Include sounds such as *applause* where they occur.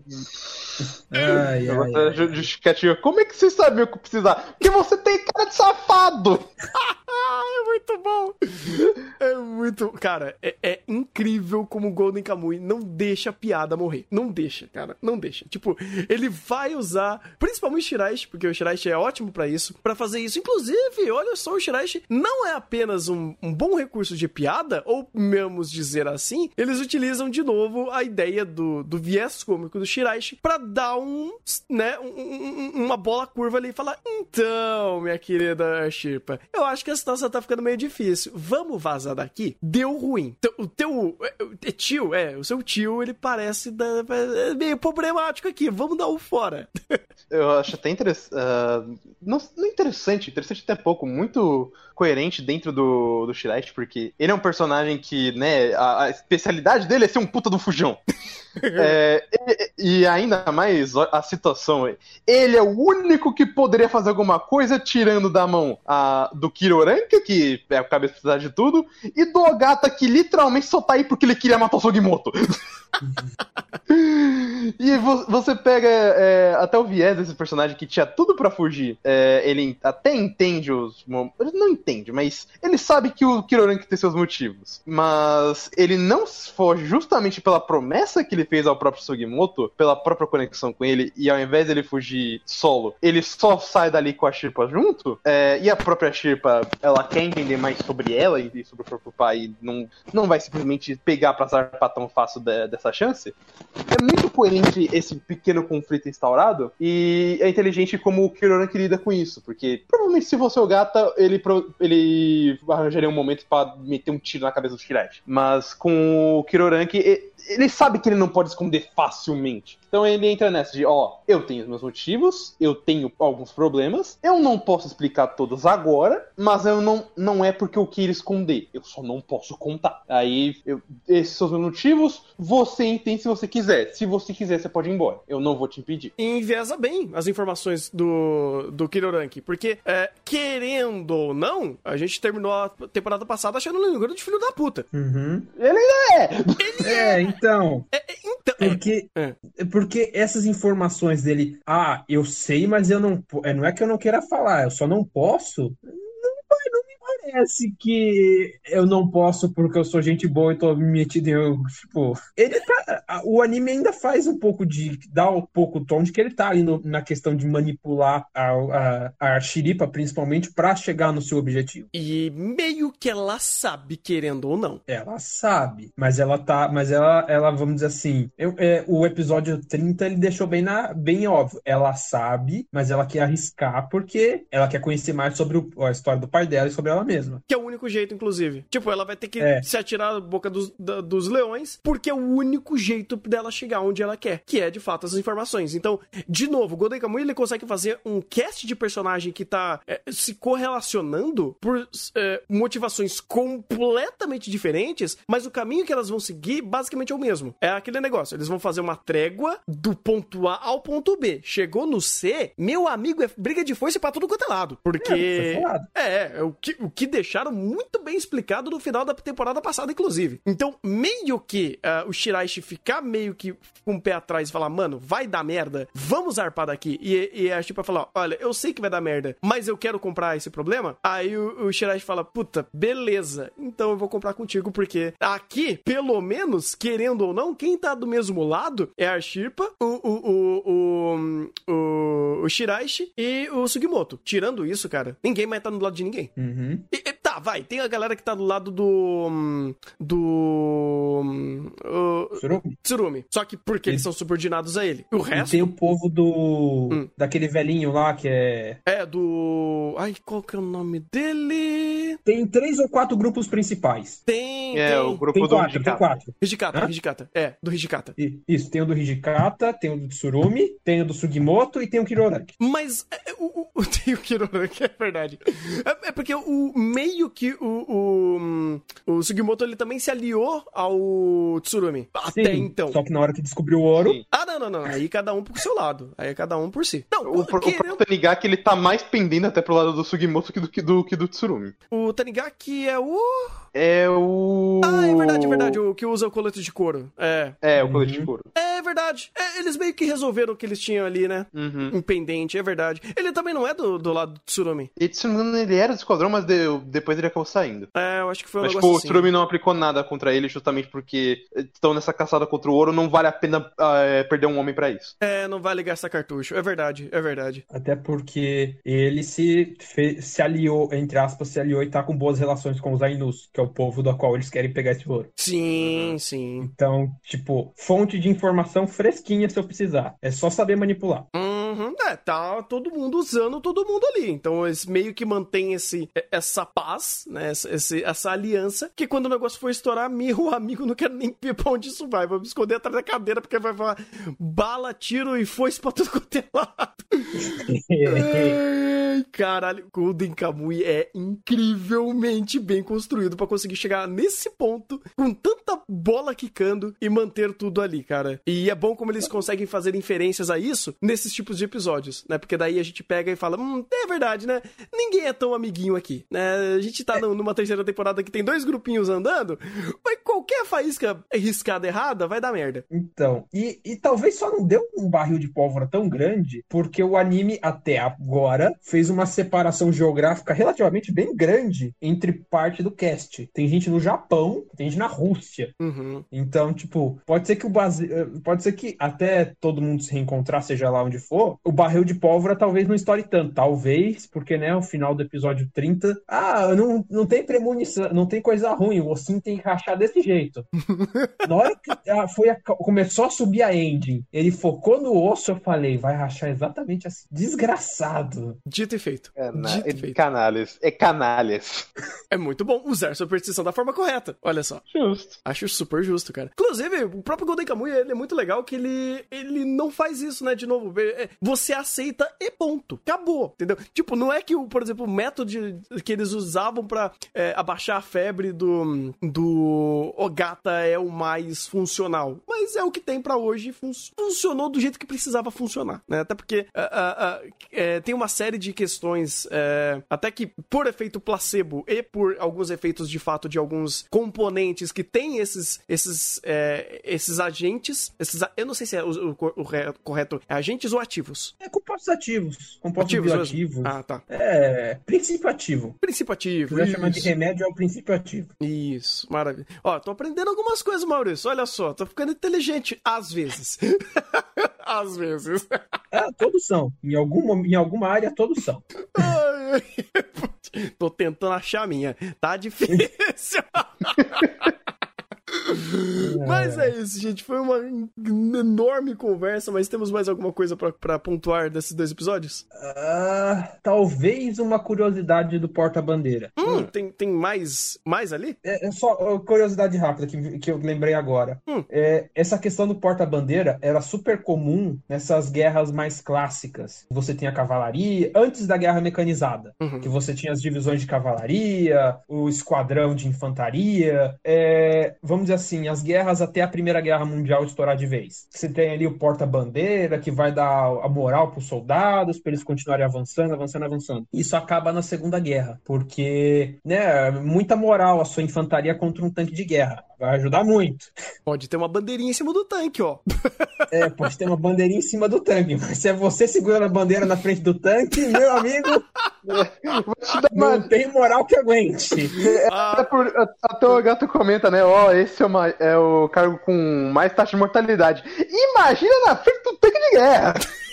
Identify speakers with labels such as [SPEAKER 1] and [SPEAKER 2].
[SPEAKER 1] Ai, ai. Justificativa. Como é que você sabia o que precisar? Porque você tem cara de safado! *laughs*
[SPEAKER 2] é muito bom! É muito. Cara, é, é, incrível como o Golden Kamuy não deixa a piada morrer. Não deixa, cara. Não deixa. Tipo, ele vai usar, principalmente o Shiraishi, porque o Shiraishi é ótimo para isso, para fazer isso. Inclusive, olha só, o Shiraishi não é apenas um, um bom recurso de piada, ou vamos dizer assim, eles utilizam de novo a ideia do, do viés cômico do Shiraishi para dar um, né, um, uma bola curva ali e falar: então, minha querida Shirpa, eu acho que a situação tá ficando meio difícil. Vamos vazar daqui? Deu ruim. O teu é, tio, é, o seu tio, ele parece da, é meio problemático aqui. Vamos dar um fora. *laughs*
[SPEAKER 1] Eu acho até interessante. Uh, não, não interessante, interessante até pouco, muito coerente dentro do, do Shiraishi, porque ele é um personagem que, né, a, a especialidade dele é ser um puta do fujão. *laughs* é, e, e, ainda mais a situação, ele é o único que poderia fazer alguma coisa tirando da mão a, do Kiroranka, que é o cabeça de tudo, e do Ogata, que literalmente só tá aí porque ele queria matar o Sugimoto. *laughs* e você pega é, até o viés desse personagem que tinha tudo para fugir. É, ele até entende os. Ele não entende, mas ele sabe que o Kiroranki tem seus motivos. Mas ele não foge justamente pela promessa que ele fez ao próprio Sugimoto, pela própria conexão com ele, e ao invés dele fugir solo, ele só sai dali com a Shirpa junto. É, e a própria Shirpa, ela quer entender mais sobre ela e sobre o próprio pai, e não, não vai simplesmente pegar pra zarpar tão fácil de, dessa chance. É muito coerente esse pequeno conflito instaurado, e é inteligente como o Kiroranki lida com isso, porque provavelmente se fosse o Gata, ele, ele arranjaria um momento para meter um tiro na cabeça do Shiraishi. Mas com o Kiroranki, ele sabe que ele não pode esconder facilmente. Então ele entra nessa de, ó, eu tenho os meus motivos, eu tenho alguns problemas, eu não posso explicar todos agora, mas eu não, não é porque eu queira esconder, eu só não posso contar. Aí, eu, esses são os meus motivos, você entende se você quiser. Se você quiser, você pode ir embora. Eu não vou te impedir.
[SPEAKER 2] E enviesa bem as informações do, do Kiroranki, porque, é, querendo ou não, a gente terminou a temporada passada achando o Lingoro de filho da puta.
[SPEAKER 3] Uhum.
[SPEAKER 1] Ele é!
[SPEAKER 2] Ele
[SPEAKER 3] é! é então.
[SPEAKER 2] É, é, então é.
[SPEAKER 3] porque, é. porque essas informações dele, ah, eu sei, mas eu não. É, não é que eu não queira falar, eu só não posso. Parece que eu não posso porque eu sou gente boa e tô me metido em. Tipo, ele tá. O anime ainda faz um pouco de. dá um pouco o tom de que ele tá ali no, na questão de manipular a, a, a Shiripa, principalmente, pra chegar no seu objetivo.
[SPEAKER 2] E meio que ela sabe, querendo ou não.
[SPEAKER 3] Ela sabe, mas ela tá. Mas ela, ela vamos dizer assim. Eu, é, o episódio 30 ele deixou bem, na, bem óbvio. Ela sabe, mas ela quer arriscar porque ela quer conhecer mais sobre o, a história do pai dela e sobre ela mesma.
[SPEAKER 2] Que é o único jeito, inclusive. Tipo, ela vai ter que
[SPEAKER 3] É.
[SPEAKER 2] se atirar da boca dos, da- dos leões, porque é o único jeito dela chegar onde ela quer, que é de fato as informações. Então, de novo, o Golden Kamuy ele consegue fazer um cast de personagem que tá é, se correlacionando por é, motivações completamente diferentes, mas o caminho que elas vão seguir basicamente é o mesmo. É aquele negócio, eles vão fazer uma trégua do ponto A ao ponto B. Chegou no C, meu amigo, é briga de força pra tudo quanto é lado. Porque.
[SPEAKER 3] É.
[SPEAKER 2] É, é o que, o que deixaram muito bem explicado no final da temporada passada, inclusive. Então, meio que ah, o Shiraishi ficar meio que com o pé atrás e falar, mano, vai dar merda, vamos arpar daqui. E, e a Chipa falar, olha, eu sei que vai dar merda, mas eu quero comprar esse problema. Aí o, o Shiraishi fala, puta, beleza, então eu vou comprar contigo, porque aqui, pelo menos, querendo ou não, quem tá do mesmo lado é a Shirpa, o, o, o, o, o, o Shiraishi e o Sugimoto. Tirando isso, cara, ninguém mais tá do lado de ninguém.
[SPEAKER 3] Uhum.
[SPEAKER 2] E- e- tá, vai. Tem a galera que tá do lado do. Do.
[SPEAKER 3] Surumi.
[SPEAKER 2] Tsurumi. Só que porque eles são subordinados a ele. O
[SPEAKER 3] E
[SPEAKER 2] resto
[SPEAKER 3] tem o povo do.
[SPEAKER 2] Hum.
[SPEAKER 3] daquele velhinho lá que é.
[SPEAKER 2] é do. Ai, qual que é o nome dele?
[SPEAKER 3] Tem três ou quatro grupos principais.
[SPEAKER 2] Tem.
[SPEAKER 1] É,
[SPEAKER 2] tem.
[SPEAKER 1] o grupo
[SPEAKER 3] Tem
[SPEAKER 1] do
[SPEAKER 3] quatro, tem quatro.
[SPEAKER 2] Hijikata,
[SPEAKER 3] Hã?
[SPEAKER 2] Hijikata. É, do Hijikata.
[SPEAKER 3] Isso, tem o do Hijikata, tem o do Tsurumi, tem o do Sugimoto e tem o Kiroranki.
[SPEAKER 2] Mas é, o, o, *laughs* tem o Kiroranki, é verdade. É, é porque o meio que o, o, o Sugimoto ele também se aliou ao Tsurumi. Até
[SPEAKER 3] Sim,
[SPEAKER 2] então.
[SPEAKER 3] Só que na hora que descobriu o ouro,
[SPEAKER 1] Sim.
[SPEAKER 2] Ah, não, não, não. Aí cada um por seu lado. Aí é cada um por si. Não,
[SPEAKER 1] O, pro- o
[SPEAKER 2] querendo-
[SPEAKER 1] próprio Tanigaki, ele tá mais pendendo até pro lado do Sugimoto que do, que do, que do Tsurumi.
[SPEAKER 2] o Tanigaki é o.
[SPEAKER 1] É o...
[SPEAKER 2] Ah, é verdade, é verdade. O que usa o colete de couro. É.
[SPEAKER 1] É, o
[SPEAKER 3] Uhum.
[SPEAKER 1] colete de couro.
[SPEAKER 2] É verdade. É, eles meio que resolveram o que eles tinham ali, né?
[SPEAKER 1] Uhum.
[SPEAKER 2] Um pendente, é verdade. Ele também não é do, do lado do Tsurumi.
[SPEAKER 1] E engano, ele era do esquadrão, mas de- depois ele acabou saindo.
[SPEAKER 2] É, eu acho que foi um
[SPEAKER 1] Mas, tipo,
[SPEAKER 2] negócio
[SPEAKER 1] o
[SPEAKER 2] assim.
[SPEAKER 1] Tsurumi não aplicou nada contra ele justamente porque estão nessa caçada contra o ouro, não vale a pena ah, é, perder um homem pra isso.
[SPEAKER 2] É, não vai ligar essa cartucho. É verdade, é verdade.
[SPEAKER 3] até porque ele se, se aliou, entre aspas, se aliou e tá com boas relações com os Ainus, que é o povo do qual eles querem pegar esse ouro.
[SPEAKER 2] Sim, sim.
[SPEAKER 3] Então, tipo, fonte de informação fresquinha se eu precisar. É só saber manipular.
[SPEAKER 2] Uhum, é, tá todo mundo usando todo mundo ali. Então eles meio que mantêm esse, essa paz, né? Essa, esse- essa aliança. Que quando o negócio for estourar, *laughs* meu amigo não quero nem ver pra onde isso vai. Vou me esconder atrás da cadeira, porque vai falar bala, tiro e foice pra tudo quanto é lado. Caralho, Golden Kamuy é incrivelmente bem construído pra conseguir chegar nesse ponto com tanta bola quicando e manter tudo ali, cara. E é bom como eles conseguem fazer inferências a isso nesses tipos de episódios, né? Porque daí a gente pega e fala, hum, é verdade, né? Ninguém é tão amiguinho aqui, né? A gente tá num- numa terceira temporada que tem dois grupinhos andando, mas qualquer faísca riscada errada vai dar merda.
[SPEAKER 3] Então, e, e talvez só não deu um barril de pólvora tão grande, porque o anime até agora fez uma separação geográfica relativamente bem grande entre parte do cast. Tem gente no Japão, tem gente na Rússia.
[SPEAKER 2] Uhum.
[SPEAKER 3] Então, tipo, pode ser que o base... eh, pode ser que até todo mundo se reencontrar, seja lá onde for, o barril de pólvora talvez não estoure tanto. Talvez, porque, né, o final do episódio 30, ah, não, não tem premonição, não tem coisa ruim, o ossinho tem que rachar desse jeito. *laughs* Na hora que ah, foi a- começou a subir a engine, ele focou no osso, eu falei, vai rachar exatamente assim. Desgraçado.
[SPEAKER 2] Dito e feito. Dito
[SPEAKER 1] é
[SPEAKER 2] e feito.
[SPEAKER 1] canalhas. É canalhas.
[SPEAKER 2] É muito bom usar superstição da forma correta. Olha só.
[SPEAKER 1] Justo.
[SPEAKER 2] Acho super justo, cara. Inclusive, o próprio Golden Kamuy, ele é muito legal que ele, ele não faz isso, né, de novo. É, Você aceita e ponto. Acabou, entendeu? Tipo, não é que, o, por exemplo, o método que eles usavam pra é, abaixar a febre do, do Ogata é o mais funcional. Mas é o que tem pra hoje fun- funcionou do jeito que precisava funcionar, né? Até porque ah, ah, é, tem uma série de questões, é, até que por efeito placebo e por alguns efeitos de fato de alguns componentes que têm esses, esses, é, esses agentes, esses, eu não sei se é o, o o re- correto, é agentes ou ativos.
[SPEAKER 3] É É compostos ativos. Compostos
[SPEAKER 2] Ativos
[SPEAKER 3] bioativos.
[SPEAKER 2] Ah, tá.
[SPEAKER 3] É, princípio ativo.
[SPEAKER 2] Princípio
[SPEAKER 3] Se
[SPEAKER 2] ativo.
[SPEAKER 3] quiser chamar de remédio, é o princípio ativo.
[SPEAKER 2] Isso, maravilha. Ó, tô aprendendo algumas coisas, Maurício. Olha só, tô ficando inteligente às vezes. *laughs* às vezes.
[SPEAKER 3] É, todos são. Em alguma, em alguma área, todos são. *laughs*
[SPEAKER 2] Tô tentando achar a minha. Tá difícil. *laughs* Mas é isso, gente. Foi uma enorme conversa, mas temos mais alguma coisa pra, pra pontuar desses dois episódios?
[SPEAKER 3] Ah, talvez uma curiosidade do porta-bandeira.
[SPEAKER 2] Hum, tem, tem mais, mais ali?
[SPEAKER 3] É, é só curiosidade rápida que, que eu lembrei agora.
[SPEAKER 2] Hum.
[SPEAKER 3] É, essa questão do porta-bandeira era super comum nessas guerras mais clássicas. Você tinha a cavalaria, antes da guerra mecanizada,
[SPEAKER 2] Uhum.
[SPEAKER 3] que você tinha as divisões de cavalaria, o esquadrão de infantaria. é, vamos dizer assim, as guerras até a Primeira Guerra Mundial estourar de vez. Você tem ali o porta-bandeira, que vai dar a moral para os soldados, para eles continuarem avançando, avançando, avançando. Isso acaba na Segunda Guerra, porque, né, muita moral a sua infantaria contra um tanque de guerra. Vai ajudar muito.
[SPEAKER 2] Pode ter uma bandeirinha em cima do tanque, ó. *laughs*
[SPEAKER 3] É, pode ter uma bandeirinha em cima do tanque, mas se é você segurando a bandeira na frente do tanque, meu amigo,
[SPEAKER 1] Vou te dar uma.
[SPEAKER 3] não tem moral que aguente.
[SPEAKER 1] Até, por, até o gato comenta, né? Ó, esse é, uma- é o cargo com mais taxa de mortalidade. Imagina na frente do tanque de guerra!